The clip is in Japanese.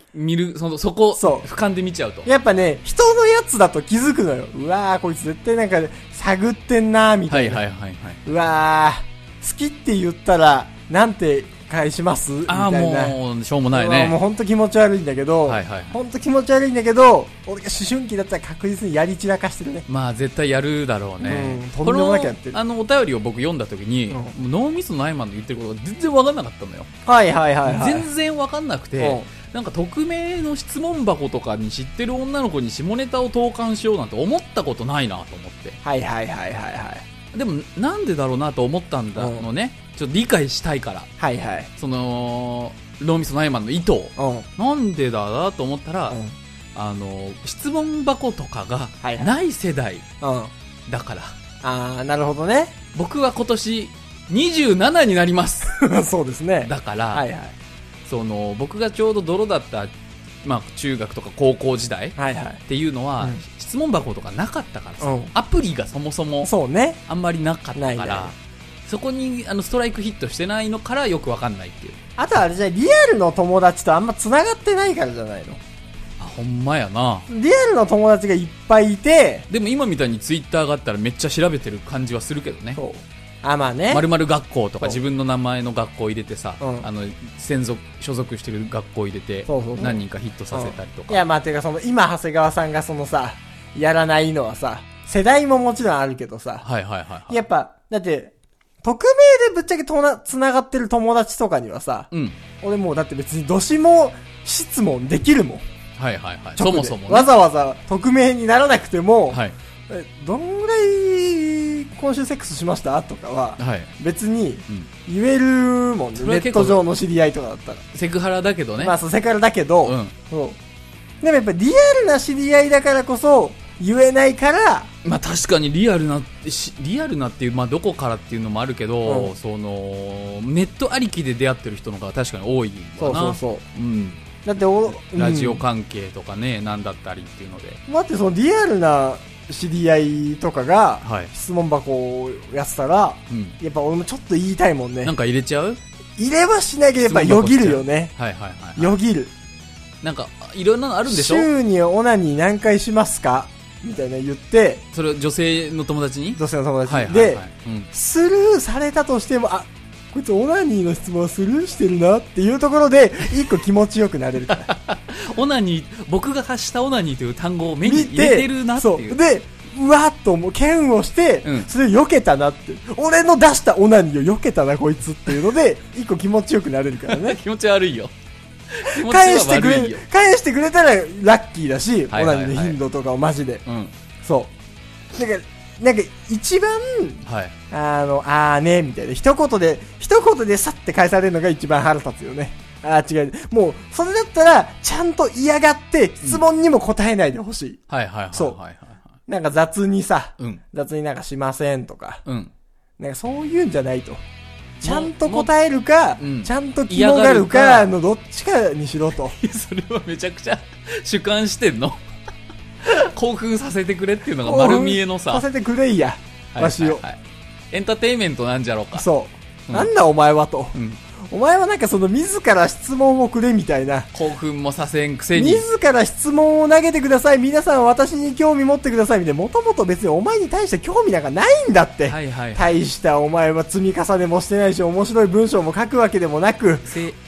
見る、その、そこ、そう俯瞰で見ちゃうと。やっぱね人のやつだと気づくのようわーこいつ絶対なんか探ってんなーみたはいいな、はいはいはい。うわー好きって言ったらなんて返しますみあたあ、いなもう、しょうもないうわもうね。本当気持ち悪いんだけど、はいはいはい本当気持ち悪いんだけど、俺が思春期だったら確実にやり散らかしてるね。まあ絶対やるだろうねうん。とこんでもなくやってるの、あの、お便りを僕読んだ時に、うんもう脳みそのアイマンの言ってることが全然わかんなかったのよ。はいはいはいはい。全然わかんなくて、なんか匿名の質問箱とかに知ってる女の子に下ネタを投函しようなんて思ったことないなと思ってはいはいはいはいはい。でもなんでだろうなと思ったんだうんのね、ちょっと理解したいからはいはい。その脳みそのイマンの意図をうん。なんでだなと思ったら、うんあの質問箱とかがはいはいない世代うん。だから、あー、なるほどね。僕は今年27になります そうですね。だから、はいはい。その僕がちょうど泥だった、まあ、中学とか高校時代、はいはいっ。ていうのは、うん質問箱とかなかったからさ、うんアプリがそもそもそうね。あんまりなかったなかいないらそこにあのストライクヒットしてないのからよくわかんないっていうあとはあれじゃないリアルの友達とあんま繋がってないからじゃないの。あほんまやなリアルの友達がいっぱいいて、でも今みたいにツイッターがあったらめっちゃ調べてる感じはするけどねそう。あ、まあね。まるまる学校とそかう自分の名前の学校入れてさ、うんあの専属所属してる学校入れてそうそうそう何人かヒットさせたりといか、や、まあ、てか、その、今、長谷川さんがそのさ、やらないのはさ、世代ももちろんあるけどさ、はいはいはいはいやっぱ、だって、匿名でぶっちゃけとな、繋がってる友達とかにはさ、うん俺もうだって別にどしも質問できるもん。はいはいはいそ直でもそもねわざわざ匿名にならなくても、はいえどんぐらい今週セックスしましたとかは、はい、別にうん、言えるもんね。それネはッ結ト構上の知り合いとかだったら。セクハラだけどね、まあ、そう、セカラだけど、うんそう。でもやっぱリアルな知り合いだからこそ、言えないから、まあ確かにリアルなしリアルなっていう、まあ、どこからっていうのもあるけど、うんそのネットありきで出会ってる人の方が確かに多いそわうそなうそう。うん、だってお、うんラジオ関係とかね、なんだったりっていうので、だってそのリアルな知り合いとかが、はい質問箱をやってたら、うん、やっぱ俺もちょっと言いたいもんねなん。か入れちゃう入れはしないけどやっぱよぎるよね。はいはいはい、よぎる。なんかいろんなのあるんでしょ週にオナニー何回しますかみたいな言って、それを女性の友達に女性の友達に。はいはいではい、、うん、スルーされたとしても、あ、こいつオナニーの質問をスルーしてるなっていうところで、一個気持ちよくなれるから。オナニー僕が発したオナニーという単語を 目に見入れてるなっていうで、うわっと思う、剣をしてうん、。それを避けたなって、俺の出したオナニーを避けたなこいつっていうので、一個気持ちよくなれるからね気持ち悪いよ気持ちは返してく悪れいよ、、返してくれたらラッキーだし、オはいはいはいナニーの頻度とかをマジで。うんそう。なんか、なんか一番、はい、あの、あーね、みたいな。一言で、一言でさって返されるのが一番腹立つよね。あー違う。もう、それだったら、ちゃんと嫌がって、質問にも答えないでほしい。はいはいはいそうはいはいはいなんか雑にさ、うん雑になんかしませんとか、うんなんかそういうんじゃないと。ちゃんと答えるか、うんちゃんと気もがるか嫌がるかのどっちかにしろと。いや それはめちゃくちゃ 主観してんの 興奮させてくれっていうのが丸見えのささせてくれいや、はいわしを。はいはいエンターテインメントなんじゃろうかそう。うんなんだお前はと。うんお前はなんかその自ら質問をくれみたいな。興奮もさせんくせに。自ら質問を投げてください。皆さん私に興味持ってください。みたいな。もともと別にお前に対して興味なんかないんだって。はいはいはい。大したお前は積み重ねもしてないし、面白い文章も書くわけでもなく、せ